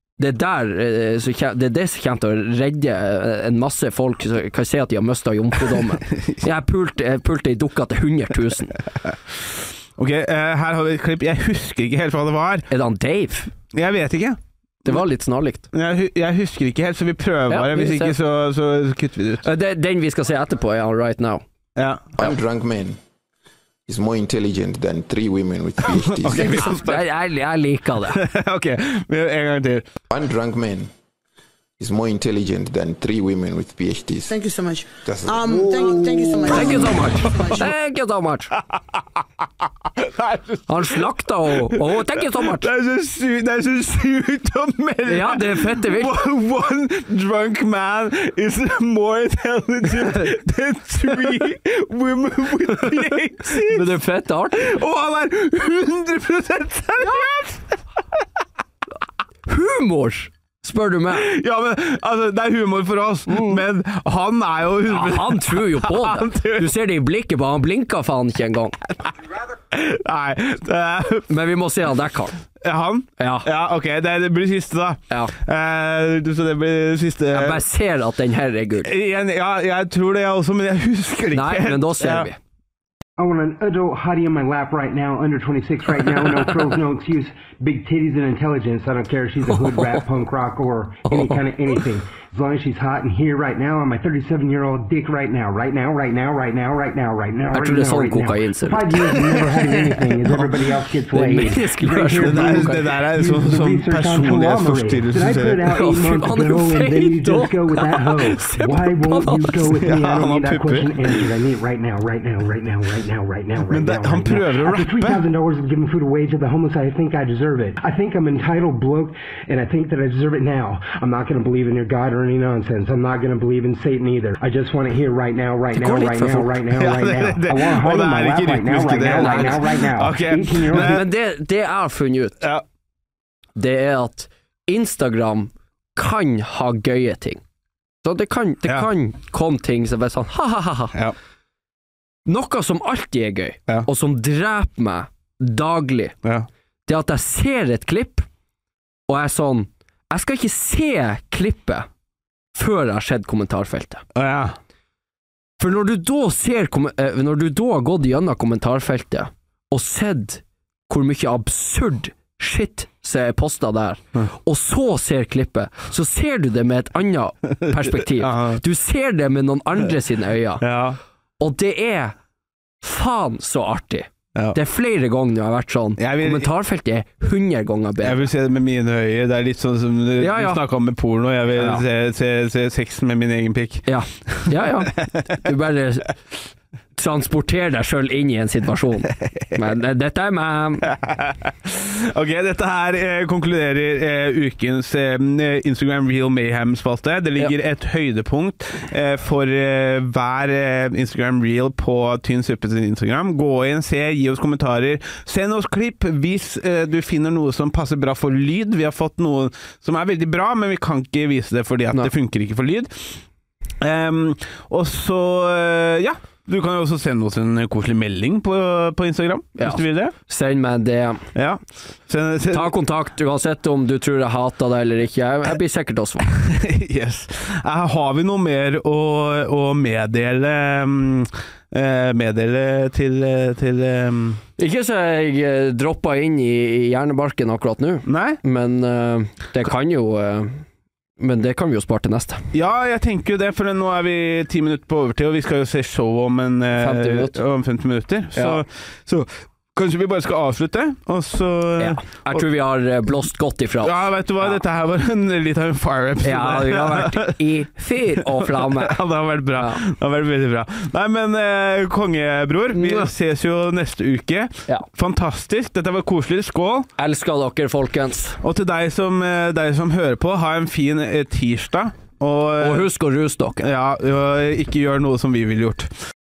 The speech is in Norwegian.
Det der, eh, det er det som kommer til å redde eh, en masse folk som kan si at de har mista jomfrudommen. Jeg pulte pult pulte ei dukke til 100 000. Ok, eh, her har vi et klipp. Jeg husker ikke helt hva det var. Er det han Dave? Jeg vet ikke. Det var litt snarlikt. Jeg, jeg husker ikke helt, så vi prøver Ja, bare. Ja, Hvis ikke, så, så kutter vi det ut. Eh, det- Den vi skal se etterpå, er All Right Now. Ja. I'm drunk man is more intelligent than three women with PhDs. Ok, vi får starte. Jeg, jeg, jeg liker det. ok, en gang til. I'm drunk man is more intelligent than three women with PhDs. Thank you so much. Um, thank, thank you so much. Thank you so much. Thank you so much. Han slakta henne. Oh, thank you so much. Det er så sykt, det er så sykt å melde! Ja, det er fette vilt. One, one drunk man is more intelligent than three women with PhDs. Men det er fett artig. Og han er 100 seriøs! Humor, spør du meg. Ja, men altså, det er humor for oss, men han er jo 100 Ja, han tror jo på det. Du ser det i blikket på han, blinker faen ikke engang. Nei, er Men vi må se han dekker han. Han? Ja. Ja, ok, det, det blir siste, da. Ja. Uh, så det blir siste Jeg bare ser at den her er gull. Igjen, ja, jeg tror det, jeg også, men jeg husker det ikke. Nei, men da ser vi. I want an adult hottie on my lap right now, under 26 right now, no frills, no excuse, big titties and intelligence. I don't care if she's a hood rap, punk rock, or any kind of anything. As long as she's hot and here right now on my 37 year old dick right now, right now, right now, right now, right now, right now, Jeg right tror det er now, sånn right now. kokain ser ut. Five years and never had anything as everybody else gets Det er laid. menneskelig Right here, versjon. Det der- boom. det der er Use sånn- the sånn research on personlighetsforstyrrelse, telomerase. Did I ser put jeg. out Ja, eight fy, months han er ago jo and then feit, you just da. go with that hoe? Se på Why won't you han. go with me? I Ja, han don't har need that pupper. question answered. I need it right now, right now, right now, right now, right now, right Men det- now. han right now. prøver å After rappe. three thousand dollars of giving food away to the homeless, I think I deserve it. I think I'm entitled, bloke, and I think that I deserve it now. I'm not going to believe in your God or any nonsense. I'm not going to believe in Satan either. I just want to hear right now, right now, right now, right now, right now. I want to og in my lap right now, right now, right now, tatt. right now. Ok, 18 year old men- det, det jeg har funnet ut, Ja. det er at Instagram kan ha gøye ting. Så det kan, det Ja. kan komme ting som er sånn ha-ha-ha. Ja. Noe som alltid er gøy, Ja. og som dreper meg daglig, Ja. det er at jeg ser et klipp, og jeg er sånn Jeg skal ikke se klippet før jeg har sett kommentarfeltet. Å, ja. For når du da ser eh, Når du da har gått gjennom kommentarfeltet og sett hvor mye absurd shit som er posta der, og så ser klippet, så ser du det med et annet perspektiv. Du ser det med noen andre sine øyne, og det er faen så artig. Ja. Det er flere ganger jeg har vært sånn. Vil- Kommentarfeltet er 100 ganger bedre. Jeg vil se det med mine øyne. Det er litt sånn som du, Ja, ja. snakka om med porno. Jeg vil se, se, se sexen med min egen pikk. Ja, ja. ja. Du bare transporterer deg sjøl inn i en situasjon. Men eh, dette er meg. Ok, dette her eh, konkluderer eh, ukens eh, Instagram Real Mayhem-spalte. Det ligger et høydepunkt eh, for eh, hver Instagram Reel på Tynn suppe sin Instagram. Gå inn, se, gi oss kommentarer. Send oss klipp hvis du finner noe som passer bra for lyd. Vi har fått noe som er veldig bra, men vi kan ikke vise det fordi at Nei. det funker ikke for lyd. Um, og så, ja. Du kan jo også sende oss en koselig melding på, på Instagram, Ja. hvis du vil det. Send meg det. Ja. Send, send, Ta kontakt, uansett om du tror jeg hater deg eller ikke. Jeg blir sikkert også svart. yes. Eh, har vi noe mer å, å meddele mm, eh, Meddele til, eh, til um... Ikke så jeg droppa inn i, hjernebarken akkurat nå, Nei? men uh, det kan jo eh, Men det kan vi jo spare til neste. Ja, jeg tenker jo det, for nå er vi ti minutter på overtid, og vi skal jo se show om, en, eh, 50 minutter. om 50 minutter. Så, Ja. så Kanskje vi bare skal avslutte, og så Ja. Jeg tror vi har eh, blåst godt ifra. Ja, vet du hva, dette her var en, litt av en fire-episode. Ja, vi har vært i fyr og flamme. Ja, det har vært bra. Det har vært veldig bra. Nei, men eh, kongebror, vi ses jo neste uke. Ja. Fantastisk. Dette var koselig. Skål. Elsker dere, folkens. Og til deg som, eh, deg som hører på, ha en fin eh, tirsdag. Og, eh, Og husk å ruse dere. ja, og ikke gjør noe som vi ville gjort.